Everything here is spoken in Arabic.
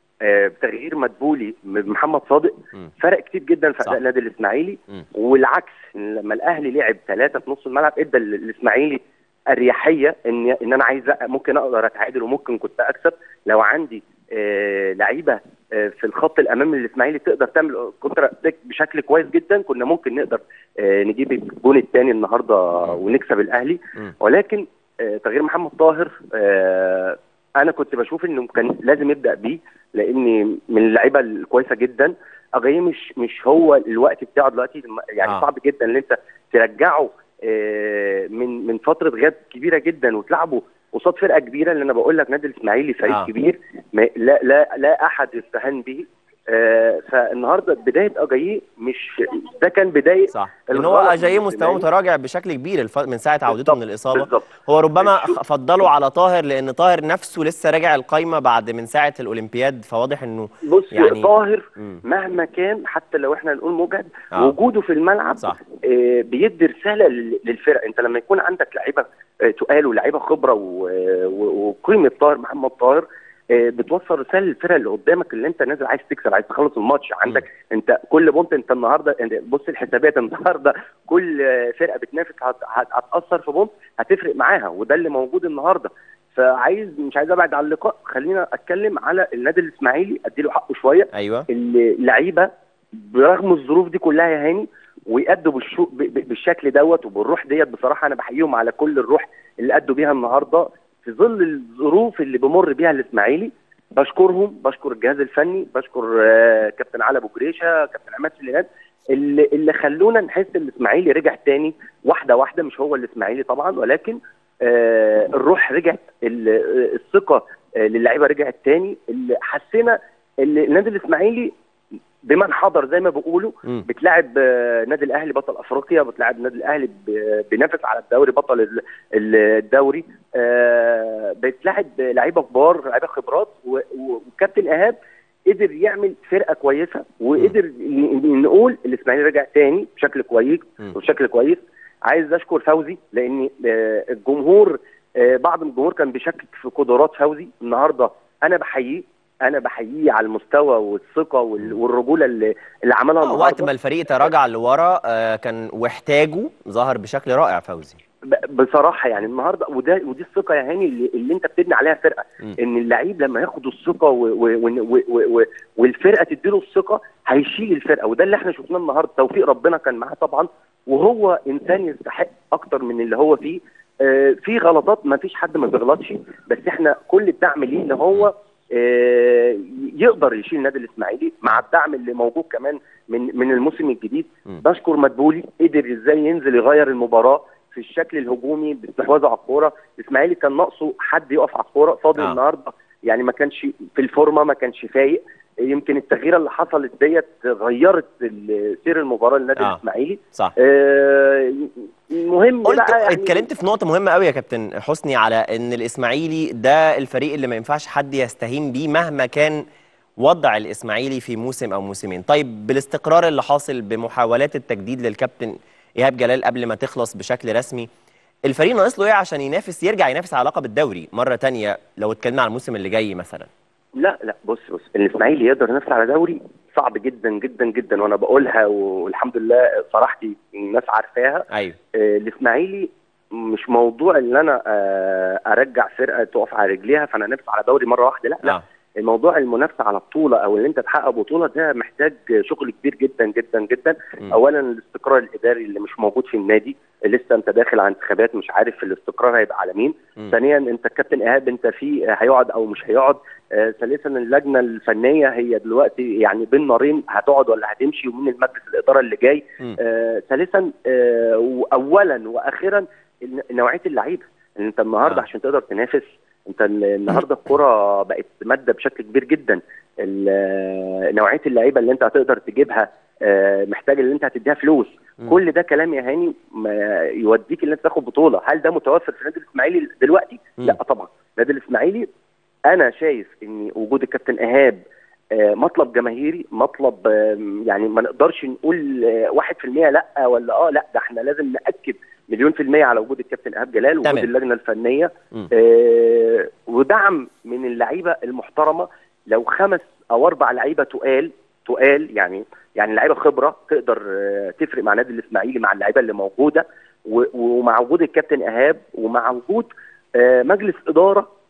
آه، بتغيير مدبولي بمحمد صادق. فرق كتير جدا في. أداء النادي الاسماعيلي. والعكس لما الاهلي لعب ثلاثة في نص الملعب ادى ال- الاسماعيلي أريحية ان إن أنا عايز ممكن أقدر اتعادل وممكن كنت اكسب لو عندي آه، لعيبة آه، في الخط الأمامي للاسماعيلي تقدر تعمل كونتر أتاك بشكل كويس جدا كنا ممكن نقدر آه، نجيب الجون الثاني النهارده ونكسب الأهلي. ولكن آه، تغيير محمد طاهر آه، أنا كنت بشوف إنه كان لازم يبدأ بيه لأن من اللعيبة الكويسة جدا اجاي مش مش هو الوقت بتاعه دلوقتي يعني آه. آه. صعب جدا إن أنت ترجعه آه، من من فترة غياب كبيرة جدا وتلعبه قصاد فرقة كبيرة اللي أنا بقول لك نادي الإسماعيلي فريق آه. كبير ما لا لا لا أحد يستهان به آه، فالنهاردة بداية أجاييه مش ده كان بداية صح لأن هو الغلط اجاي من مستواه. متراجع بشكل كبير الف... من ساعة عودته من الإصابة بالظبط هو ربما فضلوا على طاهر لأن طاهر نفسه لسه راجع القايمة بعد من ساعة الأولمبياد فواضح إنه بص يعني- طاهر مم. مهما كان حتى لو إحنا نقول مجهد آه. وجوده في الملعب صح. آه بيدي رسالة لل- للفرق أنت لما يكون عندك لعيبة تقال ولاعيبة خبرة وقيمة طاهر محمد طاهر آه بتوصل رسالة للفرق اللي قدامك اللي انت نازل عايز تكسب عايز تخلص الماتش. عندك انت كل بونت انت النهارده بص الحسابات النهارده كل فرقة بتنافس هت- هت- هتأثر في بونت هتفرق معاها وده اللي موجود النهارده. فعايز مش عايز أبعد عن اللقاء خلينا أتكلم على النادي الإسماعيلي أديله حقه شوية. أيوه. اللعيبة برغم الظروف دي كلها يا هاني ويأدوا بالشو بالشكل دوت وبالروح ديت. بصراحة أنا بحييهم على كل الروح اللي أدوا بيها النهارده في ظل الظروف اللي بمر بيها الإسماعيلي. بشكرهم. بشكر الجهاز الفني. بشكر آه، كابتن علي أبو جريشة كابتن عماد سليمان. اللي اللي خلونا نحس إن الإسماعيلي رجع تاني واحدة واحدة. مش هو الإسماعيلي طبعا ولكن آه، الروح رجعت. آه، الثقة للعيبة رجعت تاني. اللي حسينا إن النادي الإسماعيلي بمن حضر زي ما بيقولوا مم. بتلاعب آه، نادي الأهلي بطل أفريقيا بتلاعب نادي الأهلي بينافس على الدوري بطل ال- ال- الدوري آه، بتلاعب لعيبة كبار لعيبة خبرات وكابتن إيهاب قدر يعمل فرقة كويسة وقدر نقول الإسماعيلي رجع تاني بشكل كويس. وبشكل كويس عايز أشكر فوزي لأن آه، الجمهور بعض الجمهور كان بيشكك في قدرات فوزي النهارده أنا بحييه أنا بحييه على المستوى والثقة وال- والرجولة اللي, اللي عملها وقت النهارده. ما الفريق تراجع لورا آه، كان واحتاجه ظهر بشكل رائع فوزي. بصراحة يعني النهارده وده ودي الثقة يا هاني اللي, اللي انت بتبني عليها فرقة. مم. ان اللعيب لما ياخد الثقة و و و و و والفرقة تديله الثقة هيشيل الفرقة. وده اللي إحنا شفناه النهارده. توفيق ربنا كان معاه طبعا. وهو إنسان يستحق أكتر من اللي هو فيه. آه في غلطات ما فيش حد ما بيغلطش. بس إحنا كل الدعم ليه إن هو آه يقدر يشيل النادي الإسماعيلي مع الدعم اللي موجود كمان من من الموسم الجديد. بشكر مدبولي قدر إزاي ينزل يغير المباراة في الشكل الهجومي باستحواذه على الكورة الاسماعيلي كان ناقصه حد يقف على الكورة فاضل آه. آه. النهارده يعني ما كانش في الفورمة ما كانش فايق يمكن التغييرة اللي حصلت ديت غيرت سير المباراة للنادي آه. الإسماعيلي صح آه، المهم قلت بقى يعني اتكلمت في نقطة مهمة قوي يا كابتن حسني على إن الإسماعيلي ده الفريق اللي ما ينفعش حد يستهين بيه مهما كان وضع الإسماعيلي في موسم أو موسمين. طيب بالاستقرار اللي حاصل بمحاولات التجديد للكابتن إيهاب جلال قبل ما تخلص بشكل رسمي الفريق ناقص له إيه عشان ينافس يرجع ينافس على لقب الدوري مرة تانية لو اتكلمنا على الموسم اللي جاي مثلا؟ لا لا بص بص الإسماعيلي يقدر ينافس على دوري صعب جدا جدا جدا وأنا بقولها والحمد لله صراحتي الناس عارفاها. أيوه. آه، الإسماعيلي مش موضوع إن أنا آه، أرجع فرقة تقف على رجليها فأنا انافس على دوري مرة واحدة لا لا. آه. الموضوع المنافسة على بطولة أو إن أنت تحقق بطولة ده محتاج شغل كبير جدا جدا جدا مم. اولا الاستقرار الإداري اللي مش موجود في النادي لسه أنت داخل على انتخابات مش عارف الاستقرار هيبقى على مين. ثانيا أنت الكابتن إيهاب أنت في هيقعد أو مش هيقعد آه، ثالثا اللجنة الفنية هي دلوقتي يعني بين نارين هتقعد ولا هتمشي ومين المجلس الإدارة اللي جاي. آه، ثالثا آه، واولا وأخيرا نوعية اللعيبة إن أنت النهارده آه. عشان تقدر تنافس انت ال- النهارده الكرة بقت مادة بشكل كبير جدا. نوعية اللعيبة اللي انت هتقدر تجيبها آه، محتاج ان انت هتديها فلوس. كل ده كلام يا هاني يوديك ان انت تاخد بطولة. هل ده متوفر في النادي الاسماعيلي دلوقتي. لا طبعا. النادي الاسماعيلي أنا شايف إن وجود الكابتن إيهاب مطلب جماهيري مطلب آه، يعني ما نقدرش نقول آه، واحد في المية لأ ولا آه لأ ده إحنا لازم نأكد مليون في المية على وجود الكابتن إيهاب جلال وجود تمام. اللجنة الفنية. آه، ودعم من اللعيبة المحترمة لو خمس أو أربع لعيبة تقال تقال يعني يعني لعيبة خبرة تقدر آه، تفرق مع نادي الإسماعيلي مع اللعيبة اللي موجودة ومع وجود الكابتن إيهاب ومع وجود آه، مجلس إدارة